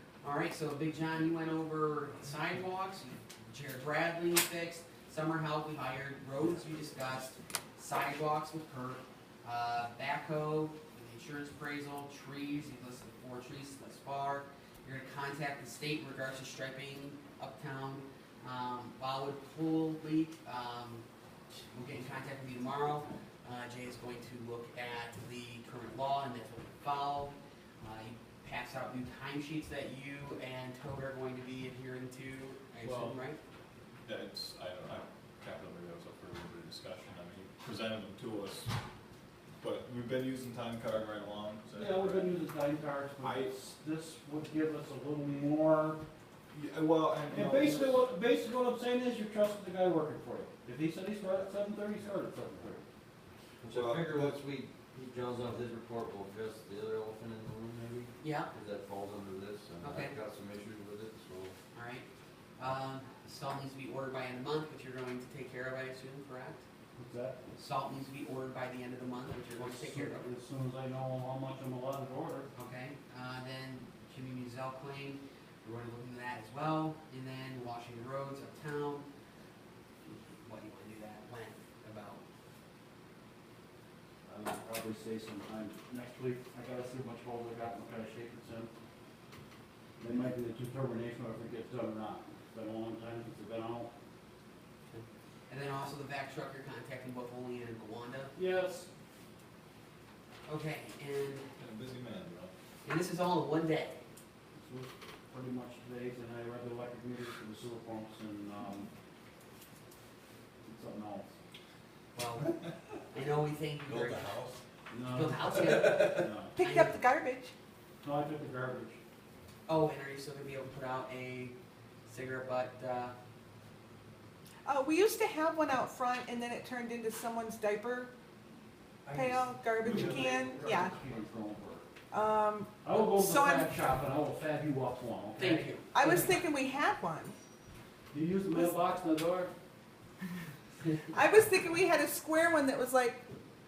All right, so Big John, you went over sidewalks, Jared Bradley fixed, summer help we hired, roads you discussed, sidewalks with Kurt, uh, backhoe, an insurance appraisal, trees, you've listed four trees thus far. You're gonna contact the state in regards to striping uptown, um, Wildwood Pool leak, um, we'll get in contact with you tomorrow. Uh, Jay is going to look at the current law and that's what we follow. Uh, he passed out new timesheets that you and Toad are going to be adhering to, I Well- assume, right? That's, I don't, I can't remember that was up for a little bit of discussion, I mean, you presented them to us, but we've been using time card right along, is that Yeah, we've correct? been using time cards, but I- this would give us a little more Yeah, well, and. And basically what, basically what I'm saying is you're trusting the guy working for you. If he said he started at seven thirty, he started at seven thirty. So I figure once we, he draws off his report, we'll address the other elephant in the room maybe, Yeah, because that falls under this, and Okay. I've got some issues with it, so. all right. Um, salt needs to be ordered by end of month, which you're going to take care of, I assume, correct? What's that? Salt needs to be ordered by the end of the month, which you're going to take care of. As soon as I know how much I'm allowed to order. Okay, uh, then Jimmy Muzel claim, we're gonna look into that as well, and then washing the roads uptown. What do you wanna do that, when, about, I would probably say sometime next week. I gotta see how much hold I got and what kind of shape it's in. That might be the determination of if it gets done or not. It's been a long time since I've been out. and then also the back truck, you're contacting both Olean and Gowanda. Yes. Okay, and, Been a busy man, bro. and this is all in one day, This was pretty much today's, and I read the electric meters for the sewer pumps and, um, something else. well, I know we thank you very Built much. a house. Build a No, house, yeah. no. Picked up the garbage. No, I took the garbage. oh, and are you still gonna be able to put out a cigarette butt, uh, Uh, we used to have one out front and then it turned into someone's diaper pail, garbage can, yeah. Um, I will go to the So I'm- fab shop and I will fab you up one, okay? thank you. I was thinking we had one. Do you use the mailbox in the door? I was thinking we had a square one that was like